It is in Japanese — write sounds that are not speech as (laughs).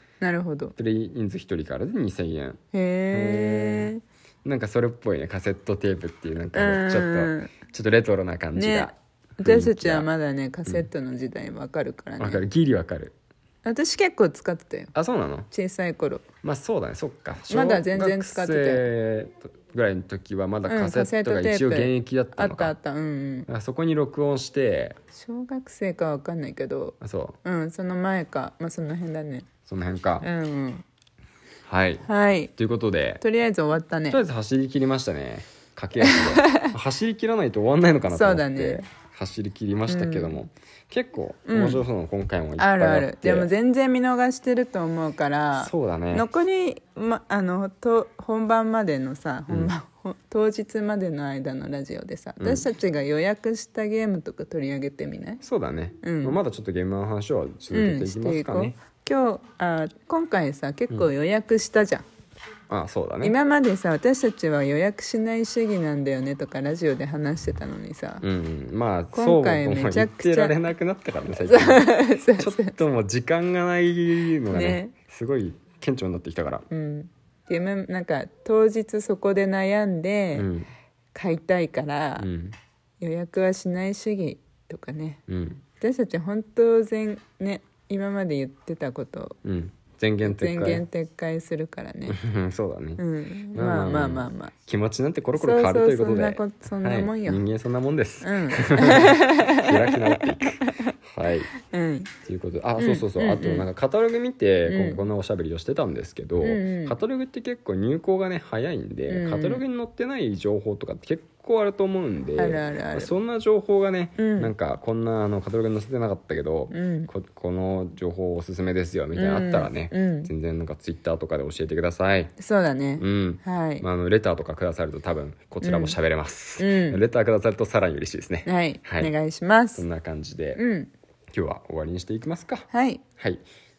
なるほどプレイ人数1人からで2000円へえなんかそれっぽいねカセットテープっていうなんかうんうねんちょっとちょっとレトロな感じねが、私たちはまだねカセットの時代わかるからね、わかるギリわかる私結構使ってたよあそうなの小さい頃まあそうだねそっかまだ全然使ってたよ小学生ぐらいの時はまだうんカセットがカセットテープ一応現役だっあたっのたあか,、ったうんうんそこに録音して小学生かわかんないけどあそううんその前かまあその辺だねその辺か、うんうんはいはいということでとりあえず終わったね (laughs) とりあえず走り切りましたね駆け足で走り切らないと終わんないのかなと思ってそうだね走り切りましたけども、う結構うん面白そうなの今回もいっぱいああって、るあるでも全然見逃してると思うからそうだね残り、ま、あのと本番までのさ本番、ほん当日までの間のラジオでさうん私たちが予約したゲームとか取り上げてみない、そうだね、うんまあまだちょっと現場の話は続うけんていきますかね、今日あ今回さ結構予約したじゃん、あそうだね今までさ私たちは予約しない主義なんだよねとかラジオで話してたのにさ、うんうん、まあそう今も回言めっちゃくちゃてられなくなったからね最近 (laughs) そうちそょうっともう時間がないのがねねすごい顕著になってきたから、うんでまなんか当日そこで悩んでうん買いたいから、うん予約はしない主義とかねうん私たち本当全ね今まで言ってたことうん全言撤全回言撤回するからねうん (laughs) そうだね、うんまあまあままああまあまあ気持ちなんてコロコそロう変わるというそこうそとんでなことそんなもんよ、はい、人間そんなもんですうん開き直っていくはいうんということであ、うんそうそうそう、うんあとなんかカタログ見てうん今回こんなおしゃべりをしてたんですけど、うんうんカタログって結構入稿がね早いんで、うんカタログに載ってない情報とかって結構あると思うんであるあるあるそんな情報がね、うんなんかこんなあのカタログに載せてなかったけど、うんここの情報おすすめですよみたいなのあったらね、うんうん全然なんかツイッターとかで教えてください。そうだねう、んはい、まあ、あのレターとかくださると多分こちらも喋れます、うんうんレターくださるとさらに嬉しいですね、はい、はいお願いしまそすんな感じで、うん今日は終わりにしていきますかはいはい